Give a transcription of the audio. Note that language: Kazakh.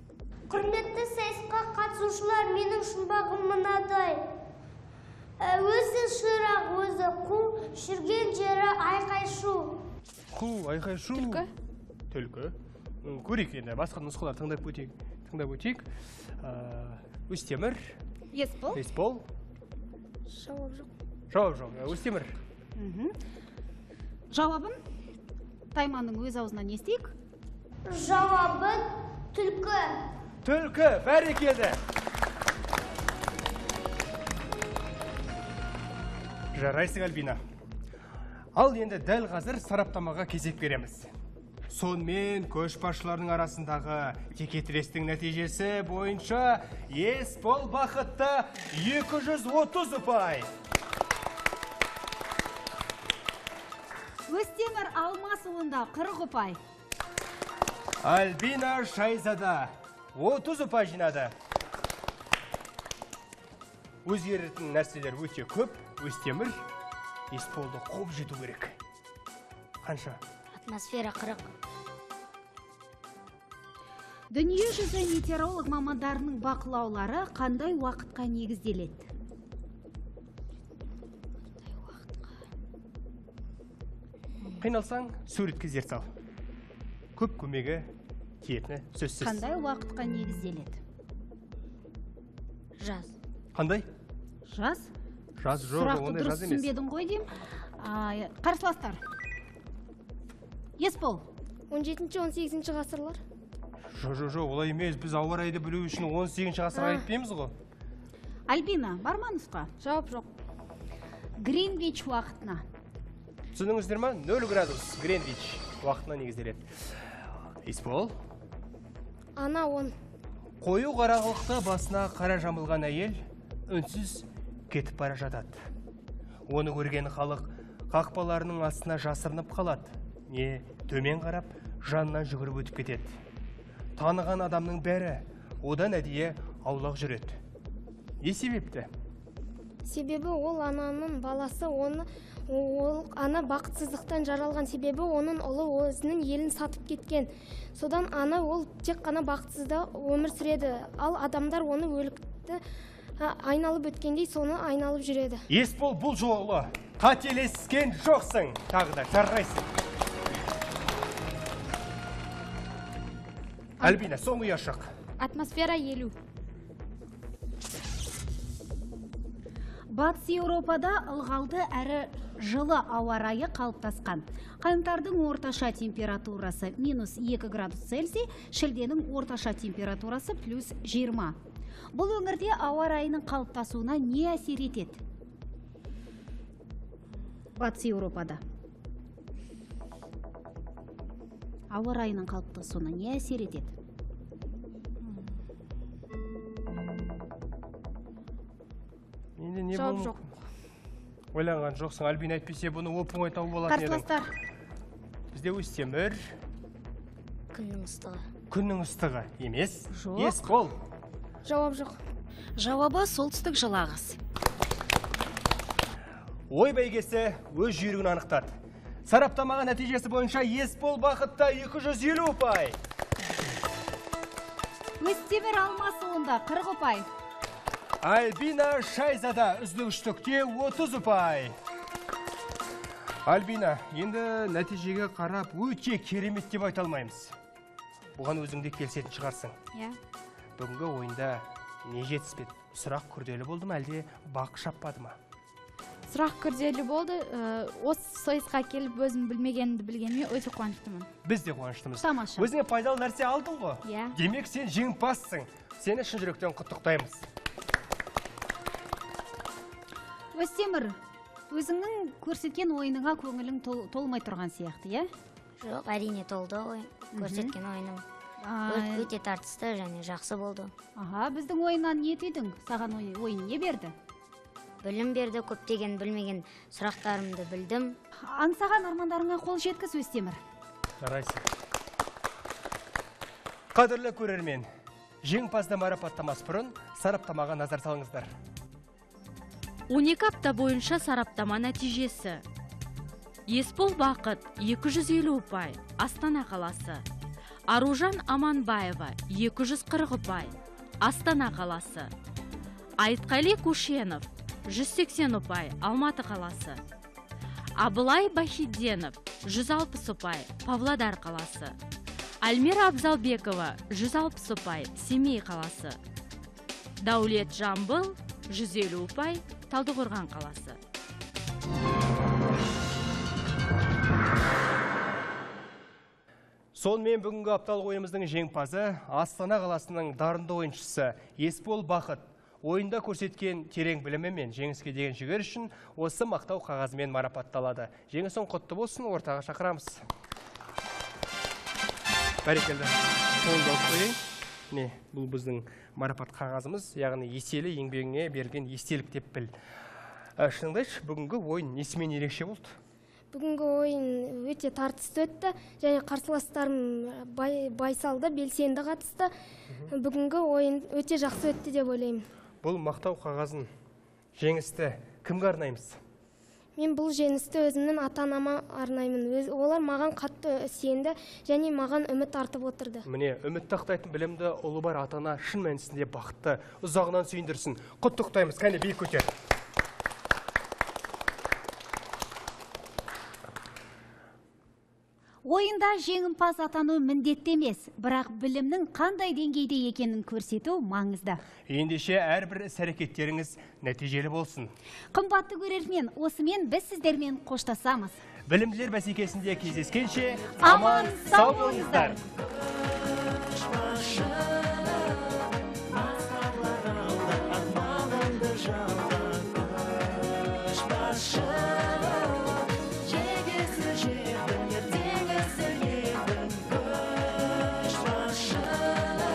Құрметті сайысқа қатысушылар менің жұмбағым мынадай. Ә, өзі шырақ өзі қу жүрген жері айқай шу. Қу айқай шу. Түлкі? Түлкі. Көрейік енді басқа нұсқалар тыңдап өтейік тыңдап өтейік. Ә, өстемір. Есбол? Есбол. Жауап жоқ. Жауап жоқ Ә, өстемір. Жауабын тайманның өз аузынан естейік. Жауабы түлкі. Түлкі бәрекелді жарайсың альбина ал енді дәл қазір сараптамаға кезек береміз сонымен көшбасшылардың арасындағы текетірестің нәтижесі бойынша есбол бақытты 230 ұпай өстемір алмасұлында қырық ұпай альбина шайзада 30 ұпай жинады өзгеретін нәрселер өте көп өстемір есболды қуып жету керек. Қанша? Атмосфера қырық. Дүние жүзі метеоролог мамандарының бақылаулары қандай уақытқа негізделеді? Қиналсаң суретке зер сал көп көмегі тиетіні сөзсіз. Қандай уақытқа негізделеді? Жаз. Қандай? Жаз? Жаз жоқ сұрақты ондай дұрыс жаз емес. түсінбедің ғой деймін. А, қарсыластар. Есбол. 17-18 ғасырлар. Жоқ жоқ жоқ олай емес. Біз ауа райды білу үшін 18 ғасырға кетпейміз ғой. Альбина бар ма нұсқа жауап жоқ. Гринвич уақытына. Түсіндіңіздер ма? 0 градус гринвич уақытына негізделеді. Есбол. Ана он. Қою қараңғылықта басына қара жамылған әйел үнсіз кетіп бара жатады. Оны көрген халық қақпаларының астына жасырынып қалады. Не төмен қарап жанынан жүгіріп өтіп кетеді. Таныған адамның бәрі одан әдейі аулақ жүреді. Не себепті? Себебі ол ананың баласы оны ол ана бақытсыздықтан жаралған себебі оның ұлы өзінің елін сатып кеткен. Содан ана ол тек қана бақытсызда өмір сүреді. Ал адамдар оны өлікті айналып өткендей соны айналып жүреді. Есбол бұл жолы қателескен жоқсың. Тағы да жарайсың. Альбина соңғы ұяшық. Атмосфера елу. Батыс еуропада ылғалды әрі жылы ауа райы қалыптасқан. Қаңтардың орташа температурасы минус 2 градус цельсий шілденің орташа температурасы плюс 20 бұл өңірде ауа райының қалыптасуына не әсер етеді? Батыс еуропада. Ауа райының қалыптасуына не әсер етеді? Енді не жауап жоқ? Ойланған жоқсың альбина әйтпесе бұны оп оңай тауып алатын едің. Қарсыластар. Бізде өстемір күннің ыстығы. Күннің ыстығы. Емес. Жоқ. есбол жауап жоқ. Жауабы солтүстік жылағыз ой бәйгесі өз жүйрігін анықтады. Сараптамаға нәтижесі бойынша есбол бақытта 250 ұпай. Өстемір алмасұлында қырық ұпай. Альбина Шайзада үздік үштікте 30 ұпай. Альбина, енді нәтижеге қарап өте керемет деп айта алмаймыз. Бұған өзіңде келсетін шығарсың. Иә. Бүгінгі ойында не жетіспеді? Сұрақ күрделі болды ма әлде бақ шаппады ма? Сұрақ күрделі болды. Осы сайысқа келіп өзім білмегенімді білгеніме өте қуаныштымын. Біз де қуаныштымыз. Тамаша. Өзіңе пайдалы нәрсе алдың ғой? Иә. Демек сен жеңімпазсың. Сені шын жүректен құттықтаймыз. Өстемір, өзіңнің көрсеткен ойыныңа көңілің тол- толмай тұрған сияқты, иә? жоқ әрине толды ғой көрсеткен ойыным Өт- өте тартысты және жақсы болды Аха, біздің ойыннан не түйдің? Саған ой- ойын не берді? білім берді көптеген білмеген сұрақтарымды білдім Аңсаған армандарыңа қол жеткіз Өстемір. Жарайсың. Қадірлі көрермен, жеңімпазды марапаттамас бұрын сараптамаға назар салыңыздар. 12 апта бойынша сараптама нәтижесі. Есбол бақыт 250 ұпай астана қаласы. Аружан аманбаева 240 ұпай астана қаласы. Айтқали кушенов 180 ұпай алматы қаласы. Абылай бахиденов 160 ұпай павлодар қаласы. Альмира абзалбекова 160 ұпай семей қаласы. Даулет жамбыл 150 ұпай талдықорған қаласы Сонымен бүгінгі апталық ойымыздың жеңімпазы Астана қаласының дарынды ойыншысы Есбол Бақыт. Ойында көрсеткен терең білімі мен жеңіске деген жігер үшін осы мақтау қағазымен марапатталады. Жеңісің құтты болсын, ортаға шақырамыз. Бәрекелді. Қояйын. Міне, бұл біздің марапат қағазымыз, яғни еселі еңбегіңе берген естелік деп біл. Ә, Шыныңды айтшы, бүгінгі ойын несімен ерекше болды? бүгінгі ойын өте тартысты өтті және қарсыластарым бай, байсалды белсенді қатысты бүгінгі ойын өте жақсы өтті деп ойлаймын Бұл мақтау қағазын жеңісті кімге арнаймыз? Мен бұл жеңісті өзімнің ата анама арнаймын олар маған қатты сенді және маған үміт артып отырды Міне, үмітті ақтайтын білімді ұлы бар атана шын мәнісінде бақытты, ұзағынан сүйіндірсін. Құттықтаймыз, кәне биік көтер. ойында жеңімпаз атану міндетті емес бірақ білімнің қандай деңгейде екенін көрсету маңызды. Ендеше әрбір іс әрекеттеріңіз нәтижелі болсын. Қымбатты көрермен осымен біз сіздермен қоштасамыз. Білімділер бәсекесінде кездескенше аман сау болыңыздар.